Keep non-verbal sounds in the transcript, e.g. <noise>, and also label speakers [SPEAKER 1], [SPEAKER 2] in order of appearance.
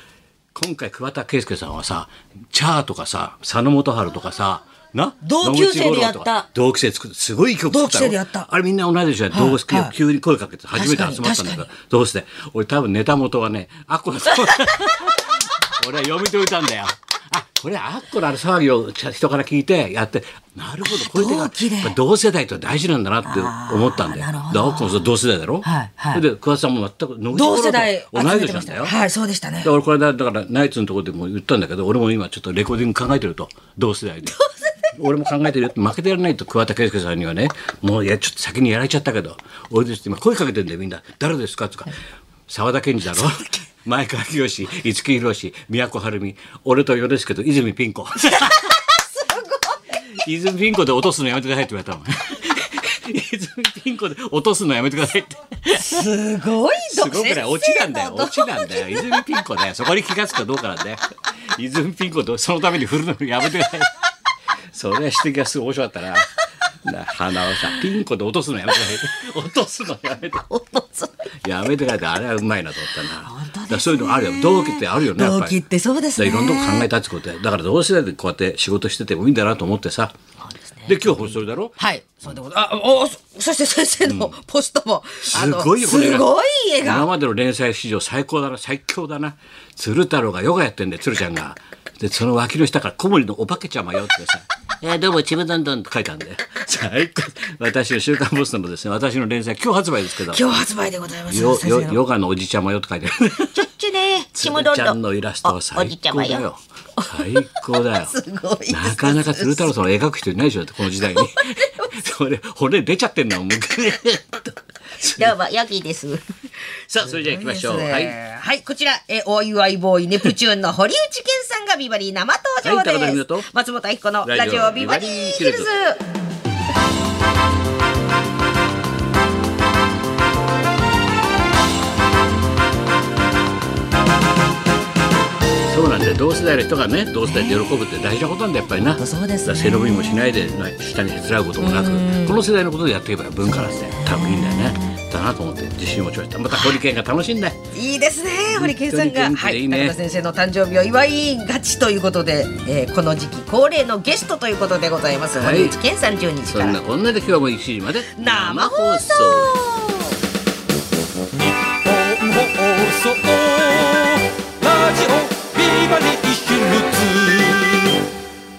[SPEAKER 1] 今回桑田佳祐さんはさチャーとかさ佐野元春とかさな
[SPEAKER 2] 同級生でやっ
[SPEAKER 1] 野口五郎と
[SPEAKER 2] た
[SPEAKER 1] か同級生作ってすごい曲作ったろ
[SPEAKER 2] 同期生でやった
[SPEAKER 1] あれみんな同い年で同級
[SPEAKER 2] はいはい
[SPEAKER 1] 急に声かけて初めて集まったんだけど
[SPEAKER 2] 確かに確か
[SPEAKER 1] どうして俺多分ネタ元はねアッコだと思う俺は読み解いたんだよあこれはアッコのあの騒ぎを人から聞いてやってなるほどこういう手が
[SPEAKER 2] 同期で
[SPEAKER 1] やっぱ同世代って大事なんだなって思ったんだよ。
[SPEAKER 2] あーなる
[SPEAKER 1] だ
[SPEAKER 2] ほ
[SPEAKER 1] からアッコもそう同世代だろ。
[SPEAKER 2] はいはい
[SPEAKER 1] で桑田さんも全く野口五郎
[SPEAKER 2] 同
[SPEAKER 1] と
[SPEAKER 2] 世代
[SPEAKER 1] 同
[SPEAKER 2] 集
[SPEAKER 1] い
[SPEAKER 2] め
[SPEAKER 1] 年な
[SPEAKER 2] てま
[SPEAKER 1] ん
[SPEAKER 2] し
[SPEAKER 1] だ
[SPEAKER 2] た
[SPEAKER 1] よ。
[SPEAKER 2] よはいそうでしたね
[SPEAKER 1] だから俺これだだからナイツのところでも言ったんだけど俺も今ちょっとレコーディング考えてると同世代で俺も考えてるよって負けてやらないと桑田佳祐さんにはねもういやちょっと先にやられちゃったけど俺ですって今声かけてんだよみんな誰ですかとか沢田研二だろ前川清五木ひろし宮古晴美俺とよろしくと泉ピン子 <laughs> 泉ピン子で落とすのやめてくださいって言われたもん <laughs> 泉ピン子で落とすのやめてくださいって
[SPEAKER 2] すごい
[SPEAKER 1] すごくない落ちなんだよ落ちなんだよ泉ピン子だよそこに気が付くかどうかなんだよ泉ピン子とそのために振るのやめてくださいそれは指摘がすごい面白かったなな鼻をさピン子で落とすのやめてください落とすのやめてやめてくださいあれはうまいなと思ったな
[SPEAKER 2] 本当ですね
[SPEAKER 1] だからそういうのあるよ同期ってあるよねやっぱり
[SPEAKER 2] 同期ってそうですね
[SPEAKER 1] だからいろんなこと考えたってことでだから同世代でこうやって仕事しててもいいんだなと思ってさで今日はそれだろ
[SPEAKER 2] はい、そうでございます。あ、お、そそして先生のポストも、あ
[SPEAKER 1] す
[SPEAKER 2] の
[SPEAKER 1] ごいよこれ
[SPEAKER 2] す
[SPEAKER 1] が
[SPEAKER 2] ごい絵
[SPEAKER 1] 今
[SPEAKER 2] が。
[SPEAKER 1] までの連載史上最高だな最強だな鶴太郎がヨガやってんだよ鶴ちゃんがでその脇の下から小森のお化けちゃまよっ
[SPEAKER 2] <laughs>
[SPEAKER 1] てさ「えー、どうもちむどんどん」って書いてあるんだよ最高私の「週刊ポスト」のですね私の連載今日発売ですけど
[SPEAKER 2] 今日発売でございます。
[SPEAKER 1] よ
[SPEAKER 2] 先
[SPEAKER 1] よ
[SPEAKER 2] 生の。
[SPEAKER 1] ヨガのおじちゃまよって書いてある
[SPEAKER 2] ちょっちね、ちむ
[SPEAKER 1] 鶴
[SPEAKER 2] どん
[SPEAKER 1] ち
[SPEAKER 2] ど
[SPEAKER 1] ゃ
[SPEAKER 2] ん。
[SPEAKER 1] んのイラストは
[SPEAKER 2] おお
[SPEAKER 1] 最
[SPEAKER 2] じちゃ
[SPEAKER 1] 高
[SPEAKER 2] ま
[SPEAKER 1] だよ
[SPEAKER 2] よ。
[SPEAKER 1] 最高だよ
[SPEAKER 2] <laughs> すごいですね
[SPEAKER 1] なかなか鶴太郎さんを描く人いないでしょだってこの
[SPEAKER 2] <laughs>
[SPEAKER 1] 時代にそれ骨出ちゃってんのもう
[SPEAKER 2] どうも、ヤギです。
[SPEAKER 1] さあそれじゃあ行きましょう、
[SPEAKER 2] は
[SPEAKER 1] はいい
[SPEAKER 2] ね、はい、こちら、え、お祝いボーイ、ネプチューンの堀内健さんがビバリー生登場で
[SPEAKER 1] は
[SPEAKER 2] す。
[SPEAKER 1] い高田文夫と
[SPEAKER 2] 松本明子のラジオビバリーヒルズ。
[SPEAKER 1] そうなんだよ同世代の人がね同世代で喜ぶって大事なことなんだやっぱりな
[SPEAKER 2] 当そうです
[SPEAKER 1] だ
[SPEAKER 2] ね
[SPEAKER 1] から背伸びもしないでな下にへつらうこともなくこの世代のことでやっていけば文化なんて多分いいんだよねだなと思って自信を持ちましたまた堀健が楽しんだよ
[SPEAKER 2] いいですね、堀健さんが。
[SPEAKER 1] 本当に元気
[SPEAKER 2] は
[SPEAKER 1] でいい
[SPEAKER 2] い、
[SPEAKER 1] ね
[SPEAKER 2] 高田先生の誕生日を祝いがちということで、えーこの時期恒例のゲストということでございます。
[SPEAKER 1] はい
[SPEAKER 2] 堀内健さん12日
[SPEAKER 1] そ
[SPEAKER 2] から
[SPEAKER 1] んな。こんなで今日も1時まで
[SPEAKER 2] 生放送。
[SPEAKER 3] 日本放送ラジオビバリーヒルズ